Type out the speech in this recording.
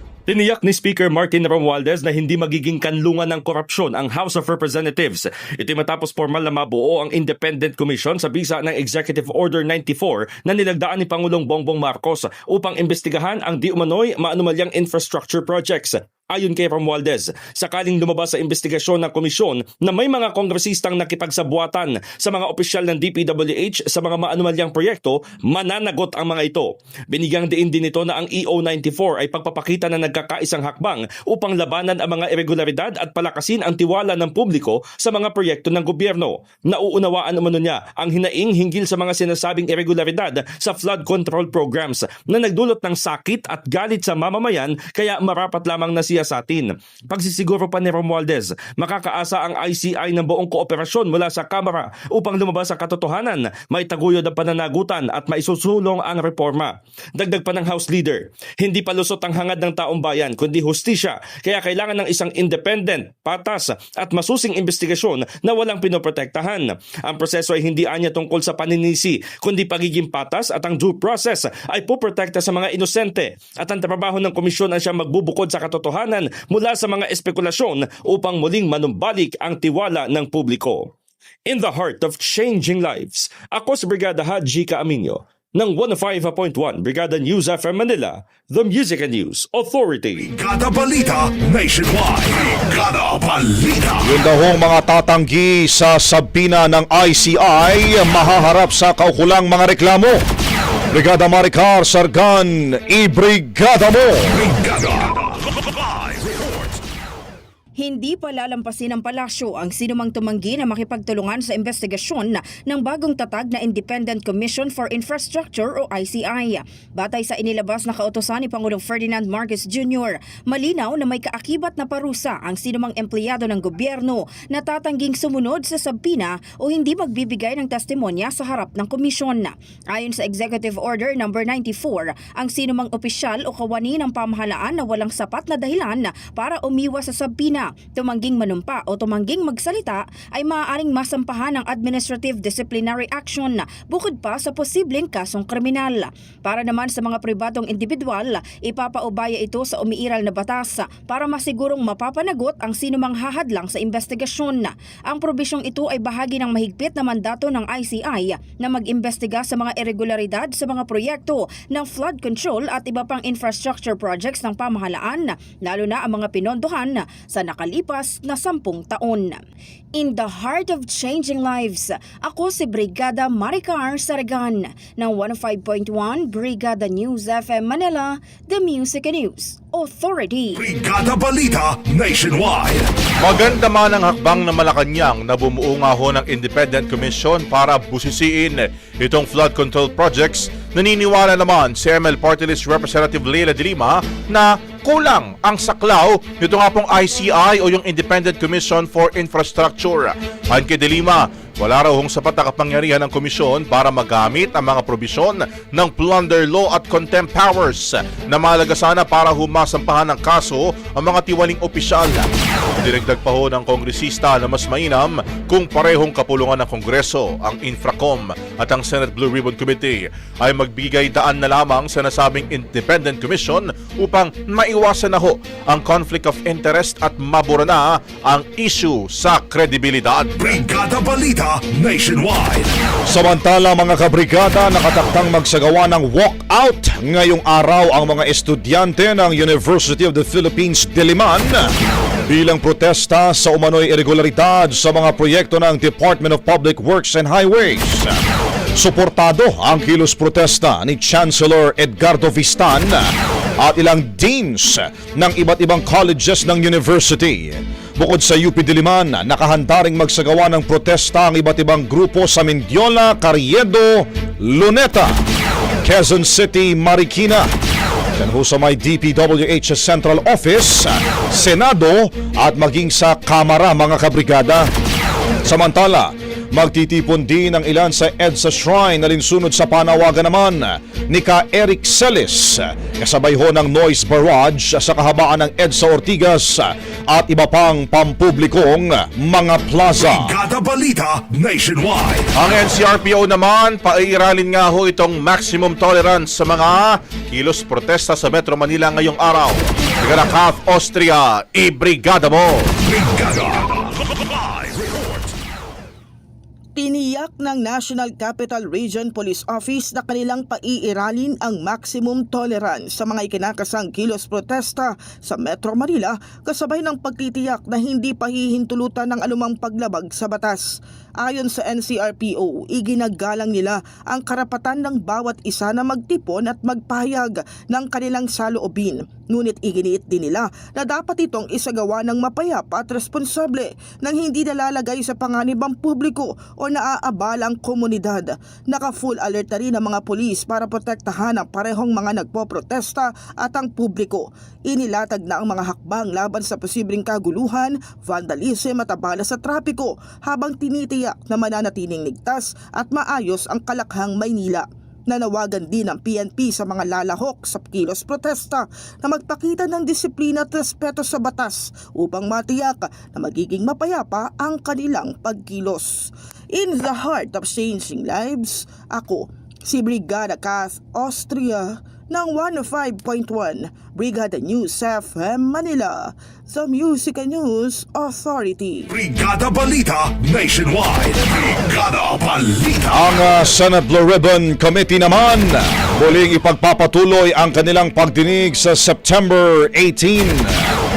Tiniyak ni Speaker Martin Romualdez na hindi magiging kanlungan ng korupsyon ang House of Representatives. Ito matapos formal na mabuo ang Independent Commission sa bisa ng Executive Order 94 na nilagdaan ni Pangulong Bongbong Marcos upang imbestigahan ang di umano'y maanumalyang infrastructure projects. Ayon kay Romualdez, sakaling lumabas sa investigasyon ng komisyon na may mga kongresistang nakipagsabuatan sa mga opisyal ng DPWH sa mga maanumalyang proyekto, mananagot ang mga ito. Binigyang diin din ito na ang E EO94 ay pagpapakita na nagkakaisang hakbang upang labanan ang mga irregularidad at palakasin ang tiwala ng publiko sa mga proyekto ng gobyerno. Nauunawaan naman niya ang hinaing hinggil sa mga sinasabing irregularidad sa flood control programs na nagdulot ng sakit at galit sa mamamayan kaya marapat lamang na siya media sa atin. Pagsisiguro pa ni Romualdez, makakaasa ang ICI ng buong kooperasyon mula sa Kamara upang lumabas ang katotohanan, may taguyod ang pananagutan at maisusulong ang reforma. Dagdag pa ng House Leader, hindi pa lusot ang hangad ng taong bayan kundi hustisya kaya kailangan ng isang independent, patas at masusing investigasyon na walang pinoprotektahan. Ang proseso ay hindi anya tungkol sa paninisi kundi pagiging patas at ang due process ay puprotekta sa mga inosente at ang trabaho ng komisyon ay siya magbubukod sa katotohanan mula sa mga espekulasyon upang muling manumbalik ang tiwala ng publiko. In the heart of changing lives, ako si Brigada Haji Kaaminyo ng 105.1 Brigada News FM Manila, the Music and News Authority. Brigada Balita Nationwide. Brigada Balita. Yun daw hong mga tatanggi sa sabina ng ICI mahaharap sa kaukulang mga reklamo. Brigada Maricar Sargan, i-brigada mo! Brigada. Hindi pa lalampasin ng palasyo ang sinumang tumanggi na makipagtulungan sa investigasyon ng bagong tatag na Independent Commission for Infrastructure o ICI. Batay sa inilabas na kautosan ni Pangulong Ferdinand Marcos Jr., malinaw na may kaakibat na parusa ang sinumang empleyado ng gobyerno na tatangging sumunod sa sabpina o hindi magbibigay ng testimonya sa harap ng komisyon. Ayon sa Executive Order No. 94, ang sinumang opisyal o kawani ng pamahalaan na walang sapat na dahilan para umiwas sa sabpina, tumangging manumpa o tumangging magsalita ay maaaring masampahan ng administrative disciplinary action bukod pa sa posibleng kasong kriminal. Para naman sa mga pribadong individual, ipapaubaya ito sa umiiral na batas para masigurong mapapanagot ang sinumang hahadlang sa investigasyon. Ang probisyong ito ay bahagi ng mahigpit na mandato ng ICI na mag-imbestiga sa mga irregularidad sa mga proyekto ng flood control at iba pang infrastructure projects ng pamahalaan, lalo na ang mga pinondohan sa nakalipas na sampung taon. In the heart of changing lives, ako si Brigada Maricar Saragan ng 105.1 Brigada News FM Manila, The Music and News Authority. Brigada Balita Nationwide. Maganda man ang hakbang ng Malacanang na bumuo nga ho ng Independent Commission para busisiin itong flood control projects, naniniwala naman si ML Party List Representative Leila de Lima na kulang ang saklaw nito nga pong ICI o yung Independent Commission for Infrastructure. Kay de Lima, wala raw hong sapat na kapangyarihan ng komisyon para magamit ang mga probisyon ng plunder law at contempt powers na mahalaga sana para humasampahan ng kaso ang mga tiwaling opisyal. Dinagdag pa ho ng kongresista na mas mainam kung parehong kapulungan ng Kongreso, ang Infracom at ang Senate Blue Ribbon Committee ay magbigay daan na lamang sa nasabing Independent Commission upang maiwasan na ho ang conflict of interest at mabura na ang issue sa kredibilidad. Brigada Balita Nationwide. Samantala mga kabrigada nakataktang magsagawa ng walkout ngayong araw ang mga estudyante ng University of the Philippines Diliman bilang protesta sa umano'y irregularidad sa mga proyekto ng Department of Public Works and Highways. Suportado ang kilos protesta ni Chancellor Edgardo Vistan at ilang deans ng iba't ibang colleges ng university. Bukod sa UP Diliman, nakahanda ring magsagawa ng protesta ang iba't ibang grupo sa Mindiola, Carriedo, Luneta, Quezon City, Marikina, Yan ho sa may DPWH Central Office, Senado at maging sa Kamara mga kabrigada. Samantala, magtitipon din ang ilan sa EDSA Shrine na linsunod sa panawagan naman ni ka Eric Celis kasabay ho ng noise barrage sa kahabaan ng EDSA Ortigas at iba pang pampublikong mga plaza. Brigada Balita Nationwide. Ang NCRPO naman, paiiralin nga ho itong maximum tolerance sa mga kilos protesta sa Metro Manila ngayong araw. Kath Austria, i-brigada mo! Brigada. Tiniyak ng National Capital Region Police Office na kanilang paiiralin ang maximum tolerance sa mga ikinakasang kilos protesta sa Metro Manila kasabay ng pagtitiyak na hindi pahihintulutan ng anumang paglabag sa batas. Ayon sa NCRPO, iginagalang nila ang karapatan ng bawat isa na magtipon at magpahayag ng kanilang saloobin. Ngunit iginiit din nila na dapat itong isagawa ng mapayapa at responsable nang hindi nalalagay sa panganib ang publiko o naaabala ang komunidad. Naka-full alert na rin ang mga pulis para protektahan ang parehong mga nagpoprotesta at ang publiko. Inilatag na ang mga hakbang laban sa posibleng kaguluhan, vandalism at abala sa trapiko habang tinitiyak na mananatiling ligtas at maayos ang kalakhang Maynila. Nanawagan din ang PNP sa mga lalahok sa kilos protesta na magpakita ng disiplina at respeto sa batas upang matiyak na magiging mapayapa ang kanilang pagkilos. In the heart of changing lives, ako si Brigada Kath Austria ng 105.1 Brigada News FM Manila, the Music and News Authority. Brigada Balita Nationwide. Brigada Balita. Ang uh, Senate Blue Ribbon Committee naman muling ipagpapatuloy ang kanilang pagdinig sa September 18.